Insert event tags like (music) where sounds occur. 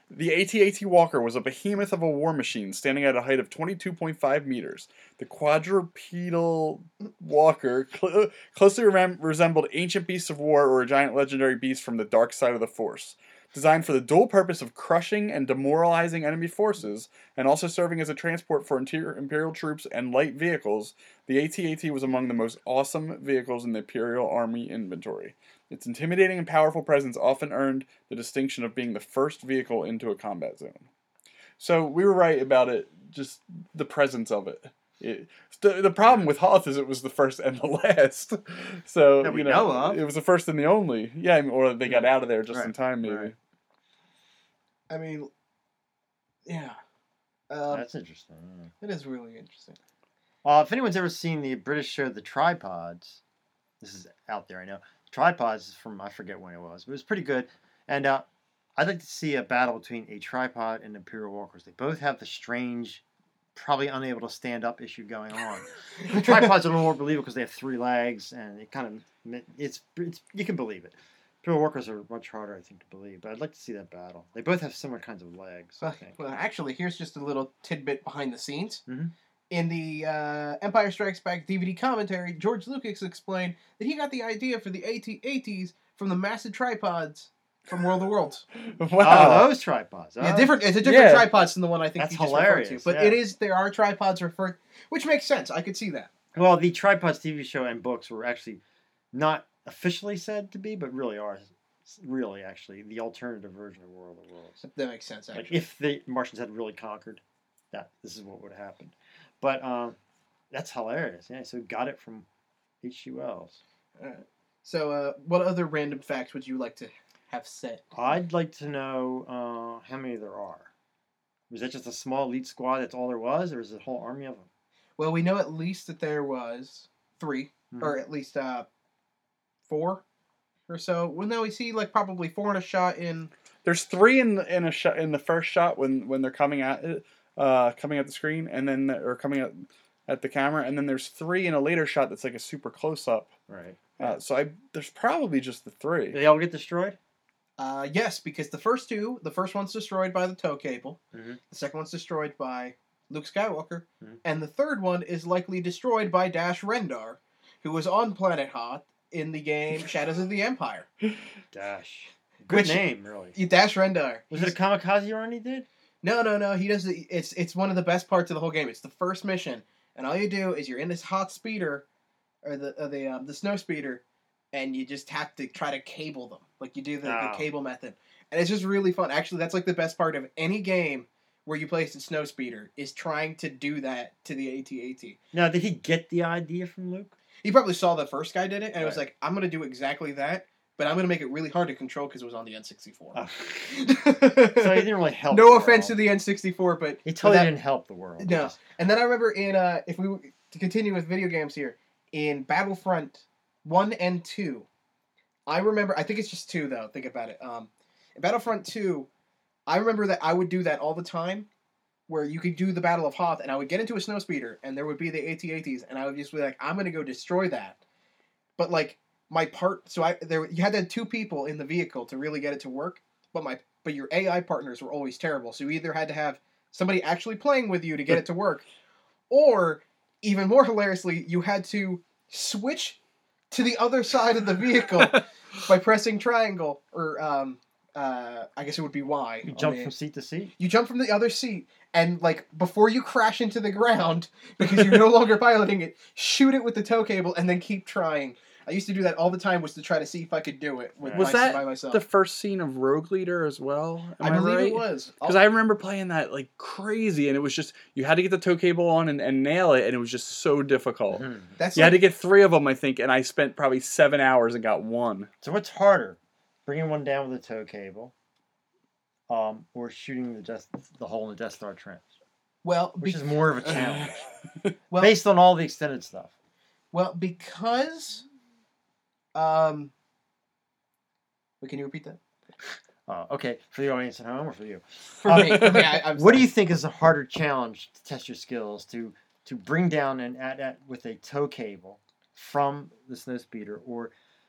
The AT-AT Walker was a behemoth of a war machine standing at a height of 22.5 meters. The quadrupedal Walker cl- closely rem- resembled ancient beasts of war or a giant legendary beast from the dark side of the Force. Designed for the dual purpose of crushing and demoralizing enemy forces, and also serving as a transport for interior Imperial troops and light vehicles, the AT-AT was among the most awesome vehicles in the Imperial Army inventory. Its intimidating and powerful presence often earned the distinction of being the first vehicle into a combat zone. So we were right about it, just the presence of it. It- the, the problem with Hoth is it was the first and the (laughs) last. So That we you know, know of. it was the first and the only. Yeah, I mean, or they got out of there just in Right, time, maybe. right. I mean, yeah, um, That's interesting. yeah. it is really interesting. Uh, if anyone's ever seen the British show The Tripods, this is out there, I know. Tripods is from, I forget when it was, but it was pretty good. And uh, I'd like to see a battle between a tripod and Imperial Walkers. They both have the strange probably unable to stand up issue going on. (laughs) The E tripod's a little more believable because they have three legs, and it kind of it's it's you can believe it. Pure workers are much harder, I think, to believe, but I'd like to see that battle. They both have similar kinds of legs. Ah, I think. Well, actually, here's just a little tidbit behind the scenes. Mhm. In the uh, Empire Strikes Back DVD commentary, George Lucas explained that he got the idea for the AT-ATs from the massive tripods from World of Worlds. Oh, (laughs) Uh-huh. Wow. those tripods. yeah, Oh, different. It's a different yeah. tripods than the one I think That's you just referred to. hilarious, But yeah. it is there are tripods referred, which makes sense. I could see that. Well, the tripods TV show and books were actually not officially said to be, but really are. Really, actually, the alternative version of World of Worlds. That makes sense. Like Actually, if the Martians had really conquered, that this is what would happen. But um, that's hilarious. Yeah, so got it from H.G. Wells. so uh, what other random facts would you like to have said? I'd like to know uh, how many there are. Was that just a small elite squad? That's all there was, or is it a whole army of them? Well, we know at least that there was 3 Mhm. or at least uh, four or so. Well, no, we see like probably four in a shot in. There's three in the, in a shot in the first shot when when they're coming at it, uh, coming at the screen, and then or coming at at the camera, and then there's three in a later shot that's like a super close up. Right. Uh, so I there's probably just the three. They all get destroyed. Uh, yes, because the first two, the first one's destroyed by the tow cable, Mhm. the second one's destroyed by Luke Skywalker, Mhm. and the third one is likely destroyed by Dash Rendar, who was on Planet Hoth in the game Shadows of the Empire. Dash. Good Which- name, really. Dash Rendar. Was it a kamikaze run he did? No, no, no. He does. The, it's it's one of the best parts of the whole game. It's the first mission, and all you do is you're in this hot speeder, or the or the um, the snow speeder, and you just have to try to cable them. Like you do the, Oh. the cable method, and it's just really fun. Actually, that's like the best part of any game where you play as a snow speeder is trying to do that to the AT-AT. Now, did he get the idea from Luke? He probably saw the first guy did it, and it was Right. like, I'm gonna do exactly that, but I'm gonna make it really hard to control because it was on the N64. Oh. (laughs) So he didn't really help. (laughs) no offense to world. the N64, but He but totally that- didn't help the world. He No. just- And then I remember in uh, if we to continue with video games here in Battlefront one and two, I remember I think it's just two though. Think about it. Um, in Battlefront two, I remember that I would do that all the time, where you could do the Battle of Hoth, and I would get into a snowspeeder, and there would be the AT-ATs, and I would just be like, I'm gonna go destroy that. But like my part, so I there you had to have two people in the vehicle to really get it to work. But my but your AI partners were always terrible, so you either had to have somebody actually playing with you to get it to work, or even more hilariously, you had to switch to the other side of the vehicle (laughs) by pressing triangle or um, uh, I guess it would be Y. He on jumped the- from seat to seat. you jump from the other seat and like before you crash into the ground because you're no (laughs) longer piloting it shoot it with the tow cable and then keep trying i used to do that all the time was to try to see if i could do it with Was my, that by myself The first scene of Rogue Leader as well. i Am believe right? it was Oh, Because I remember playing that like crazy, and it was just you had to get the tow cable on and, and nail it, and it was just so Oh. difficult. Hmm. that's You had like, to get three of them, I think, and I spent probably seven hours and got (laughs) one. So what's harder, bringing one down with a tow cable, um, or shooting the death, the hole in the Death Star trench, well which be- is more of (laughs) a challenge well, based on all the extended stuff. well because um wait, can you repeat (laughs) that Uh, okay, for the audience at home or for you, for me, for me I, I'm what do sorry. you think is a harder challenge to test your skills to to bring down an at at with a tow cable from the snowspeeder or